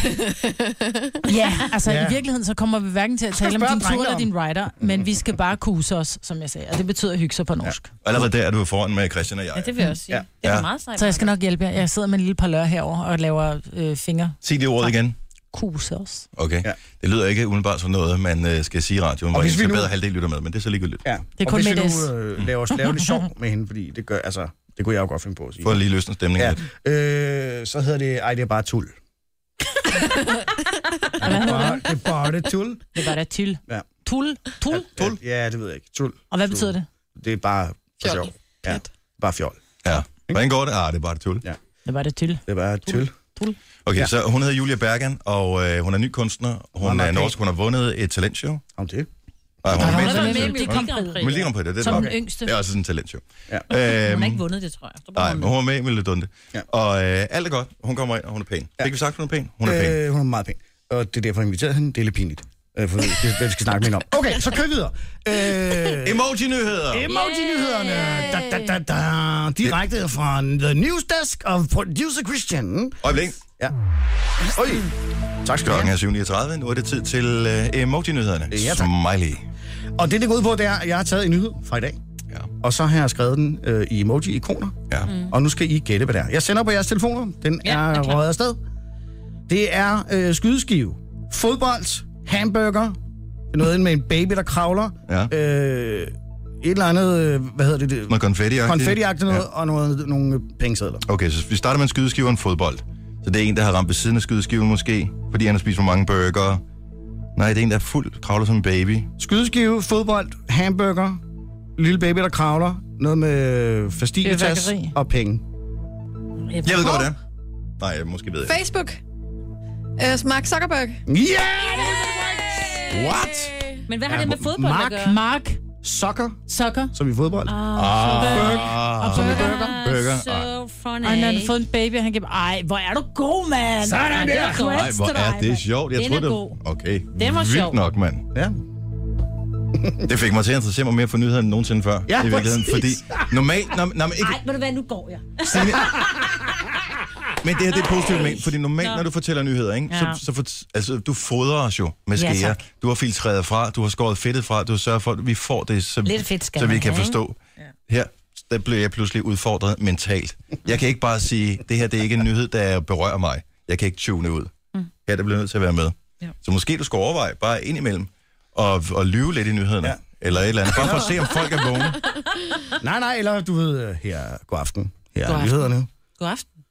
ja, altså Ja. i virkeligheden, så kommer vi hverken til at tale om spørge din tur drengene eller om. din rider, men vi skal bare kuse os, som jeg sagde. Og det betyder hygge sig på norsk. Allerede der er du foran med Christian og jeg. Ja, det vil jeg også sige. Ja. Ja. Det er Ja. da meget sejt. Så jeg skal nok hjælpe jer. Jeg sidder med en lille par lør herover og laver øh, fingre. Sig det ordet igen. kuse os. Okay. Ja. Ja. Det lyder ikke umiddelbart som noget, man øh, skal sige i radioen, hvor en hvis vi skal nu- bedre halvdel lytter med, men det er så ligegyldigt. Ja. er og kun hvis med vi et S. nu øh, laver, os- laver lidt sjov med hende, fordi det gør, altså, det kunne jeg jo godt finde på at sige. Få en lige løsende stemning. Ja. Ja. Øh, så hedder det, ej, det er bare tul. Ja, det, er bare, det er bare det tul. Det var da til. Ja. Tul? Tul? Tul? Ja, det ved jeg ikke. Tul. Og hvad Tul. betyder det? Det er bare for Fjol. sjov. Ja, Pjat. bare fjol. ja. Hvordan går det? Ah, det er bare det tulle. Ja. Det var da til. Det er bare tul. Okay, Ja. ja. så hun hedder Julia Bergen, og øh, hun er ny kunstner. Hun Meget er pæn. norsk, hun har vundet et talentshow. Nej, Om det. hun Hun er har med i været med i talentshow. Melodi Hun er- Grand Prix. Melodi Grand Prix, det er det, Som der- den yngste. Det er også sådan en talentshow. Ja. Øhm, Hun har ikke vundet det, tror jeg. Så Nej, hun men hun var med i Melodunde. Ja. Ja. Og øh, alt er godt. Hun kommer ind, og hun er pæn. Ja. Fik vi sagt, hun er pæn? Hun er øh, pæn. Øh, hun er meget pæn. Og det er derfor, jeg inviterede hende. Det er lidt pinligt. Øh, for det, det, det, vi skal snakke med hende om. Okay, så kør vi videre. Øh, Emoji-nyheder! Emoji-nyhederne. Da, da, da, da. Direkte fra The News Desk of Producer Christian. Øjeblik. Ja. Oj. Tak skal du Klokken have. er 7.39. Nu er det tid til øh, emoji-nyhederne. Ja, tak. Smiley. Og det, det går ud på, det er, at jeg har taget en nyhed fra i dag. Ja. Og så har jeg skrevet den øh, i emoji-ikoner. ja. Mm. Og nu skal I gætte, hvad det er. Jeg sender på jeres telefoner. Den Ja, ja, er er klar. røget afsted. Det er øh, skydeskive, fodbold, hamburger, noget med en baby, der kravler, Ja. øh, et eller andet, øh, hvad hedder det, det Noget konfetti -agtigt. konfetti noget, ja. og noget, nogle pengesedler. Okay, så vi starter med en skydeskive og en fodbold. Så det er en, der har ramt ved siden af skydeskiven måske, fordi han har spist for mange burger. Nej, det er en, der er fuld, kravler som en baby. Skydeskive, fodbold, hamburger, lille baby, der kravler, noget med fastiletas Fyrværkeri. og penge. Jeg ved godt, det er. Nej, måske ved jeg. ikke. Facebook. Uh, Mark Zuckerberg. Yeah! What? Men hvad har det med fodbold at Mark. gøre? Mark Soccer, Sucker. som i fodbold. Ah, Og burger. burger. So funny. Og når han har fået en baby, og han kan... Ej, hvor er du god, mand! Sådan det er godt. Nej, hvor er det sjovt. Jeg Den troede, er det god. Okay, Den var vildt sjov. nok, mand. Ja. Det fik mig til at interessere mig mere for nyheder end nogensinde før. Ja, i virkeligheden, fordi præcis. normalt... Når, når man ikke, Ej, ved du hvad, nu går jeg. Signe, men det her, det er positivt ment, fordi normalt, når du fortæller nyheder, ikke, Ja. så, så for, altså, du fodrer os jo med Ja, skære. tak. du har filtreret fra, du har skåret fedtet fra, du har sørget for, at vi får det, så, Lidt fedt skal så vi man kan have, ikke? forstå. Her, der blev jeg pludselig udfordret mentalt. Jeg kan ikke bare sige, det her det er ikke en nyhed, der berører mig. Jeg kan ikke tune ud. Mm. Her, der bliver jeg nødt til at være med. Så måske du skal overveje, bare indimellem, og, og lyve lidt i nyhederne. Ja. Eller et eller andet. Bare for at se, om folk er vågne. Ah. Nej, nej, eller du ved, øh, her god aften. Her God er aften. nyhederne. God aften.